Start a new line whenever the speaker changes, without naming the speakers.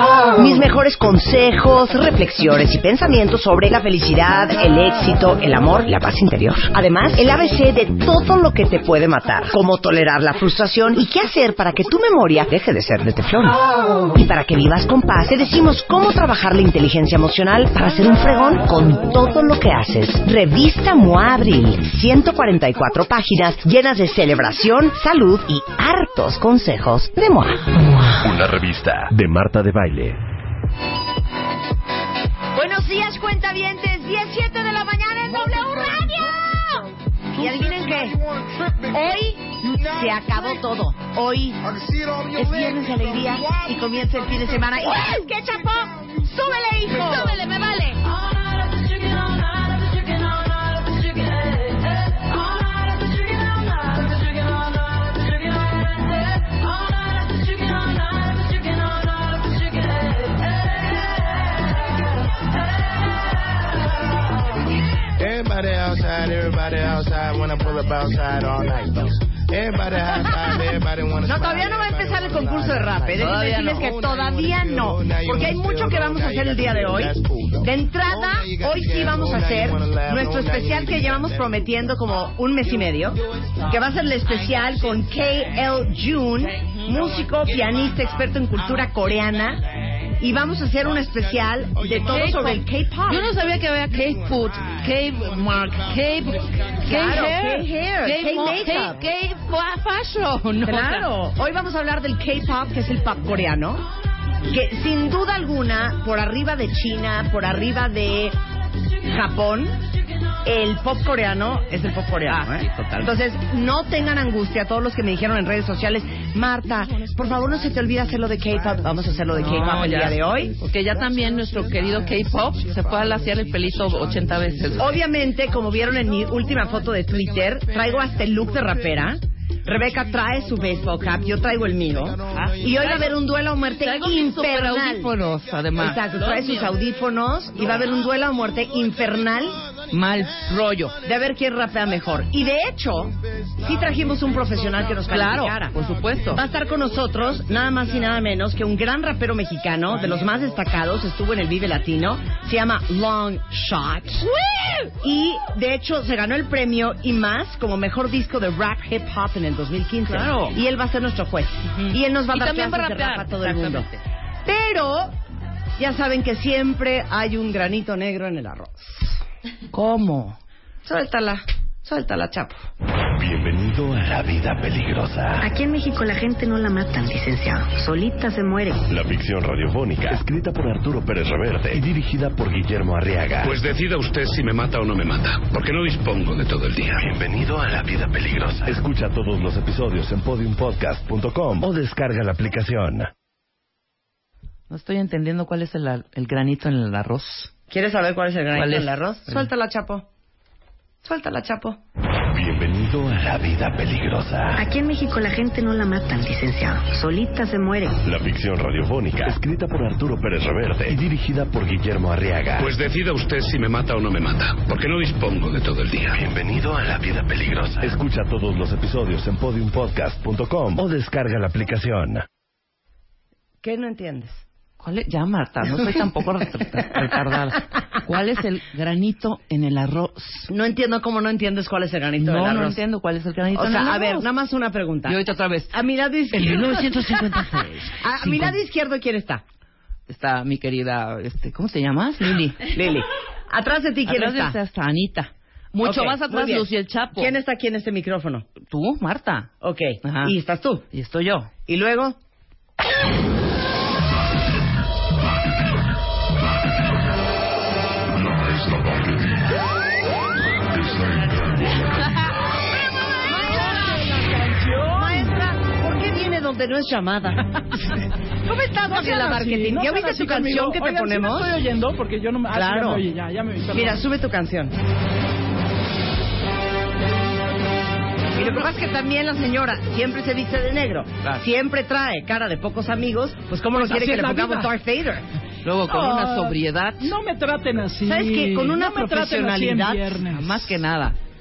Mis mejores consejos, reflexiones y pensamientos sobre la felicidad, el éxito, el amor y la paz interior. Además, el ABC de todo lo que te puede matar, cómo tolerar la frustración y qué hacer para que tu memoria deje de ser de teflón. Y para que vivas con paz, te decimos cómo trabajar la inteligencia emocional para ser un fregón con todo lo que haces. Revista MOA Abril, 144 páginas llenas de celebración, salud y hartos consejos de.
Una revista de Marta de Baile.
Buenos días, cuentavientes. 17 de la mañana en W Radio. Y adivinen qué. Hoy se acabó todo. Hoy es viernes de alegría y comienza el fin de semana. ¿Y qué, chapo? ¡Súbele, hijo! ¡Súbele, me vale!
Everybody outside, wanna pull up outside all night. Everybody outside, everybody wanna
No, todavía no va a empezar el concurso de rap. ¿eh? Déjenme decirles que todavía no. Porque hay mucho que vamos a hacer el día de hoy. De entrada, hoy sí vamos a hacer nuestro especial que llevamos prometiendo como un mes y medio. Que va a ser el especial con KL June, músico, pianista, experto en cultura coreana. Y vamos a hacer un especial de todo sobre el K-pop.
Yo no sabía que había K-food, K-mark, K-hair. K-fashion.
Claro, hoy vamos a hablar del K-pop, que es el pop coreano, que sin duda alguna, por arriba de China, por arriba de Japón, el pop coreano es el pop coreano.
Ah,
¿eh?
total.
Entonces, no tengan angustia todos los que me dijeron en redes sociales, Marta, por favor no se te olvide hacerlo de K-pop. Vamos a hacerlo de K-pop el día de hoy.
Porque ya también nuestro querido K-pop se puede alaciar el pelito 80 veces.
Obviamente, como vieron en mi última foto de Twitter, traigo hasta el look de rapera. Rebeca trae su baseball cap, yo traigo el mío. Y hoy va a haber un duelo a muerte
Traigo
infernal.
audífonos, además.
Exacto, trae sus audífonos y va a haber un duelo a muerte infernal
Mal rollo.
de a ver quién rapea mejor. Y de hecho, sí trajimos un profesional que nos
Claro, por supuesto.
Va a estar con nosotros nada más y nada menos que un gran rapero mexicano, de los más destacados, estuvo en el Vive Latino, se llama Long Shot. Y de hecho se ganó el premio y más como mejor disco de rap hip hop en el 2015.
Claro.
Y él va a ser nuestro juez. Y él nos va a dar clases de rap a todo el mundo. Pero ya saben que siempre hay un granito negro en el arroz.
¿Cómo?
Suéltala, suéltala, chapo.
Bienvenido a la vida peligrosa.
Aquí en México la gente no la matan, licenciado. Solita se muere.
La ficción radiofónica, escrita por Arturo Pérez Reverte y dirigida por Guillermo Arriaga.
Pues decida usted si me mata o no me mata, porque no dispongo de todo el día.
Bienvenido a la vida peligrosa. Escucha todos los episodios en podiumpodcast.com o descarga la aplicación.
No estoy entendiendo cuál es el, el granito en el arroz.
¿Quieres saber cuál es el granito
¿Cuál es?
del arroz? Suéltala, chapo. Suéltala, chapo.
Bienvenido a la vida peligrosa.
Aquí en México la gente no la matan, licenciado. Solita se muere.
La ficción radiofónica, escrita por Arturo Pérez Reverte y dirigida por Guillermo Arriaga.
Pues decida usted si me mata o no me mata, porque no dispongo de todo el día.
Bienvenido a la vida peligrosa. Escucha todos los episodios en podiumpodcast.com o descarga la aplicación.
¿Qué no entiendes?
¿Cuál es? Ya, Marta, no soy tampoco re- retardada. ¿Cuál es el granito en el arroz?
No entiendo cómo no entiendes cuál es el granito del
No,
arroz.
no entiendo cuál es el granito
O
en el
sea,
arroz.
a ver, nada más una pregunta.
Y ahorita otra vez.
A mi lado
En
izquierdo.
1956.
A mi lado izquierdo, ¿quién está?
Está mi querida, este, ¿cómo te llamas? Lili.
Lili. Atrás de ti, ¿quién
Atrás
está?
está Anita. Mucho más atrás. Lucy el Chapo.
¿Quién está aquí en este micrófono?
Tú, Marta.
Ok.
Ajá.
Y estás tú.
Y estoy yo.
Y luego. No es llamada? ¿Cómo estás, Gabriela Marketing? ¿Ya viste tu canción que te ponemos?
estoy oyendo porque yo no me... ah, sí, ya
Claro.
me oí, ya, ya me.
Mira, sube tu canción. Y lo que pasa es que también la señora siempre se viste de negro,
Claro.
siempre trae cara de pococos amigos, pues ¿cómo no
Pues
quiere que le pongamos
vida.
Darth Vader?
Luego con una sobriedad.
No me traten así.
¿Sabes qué? Con una
No
profesionalidad.
Más que nada,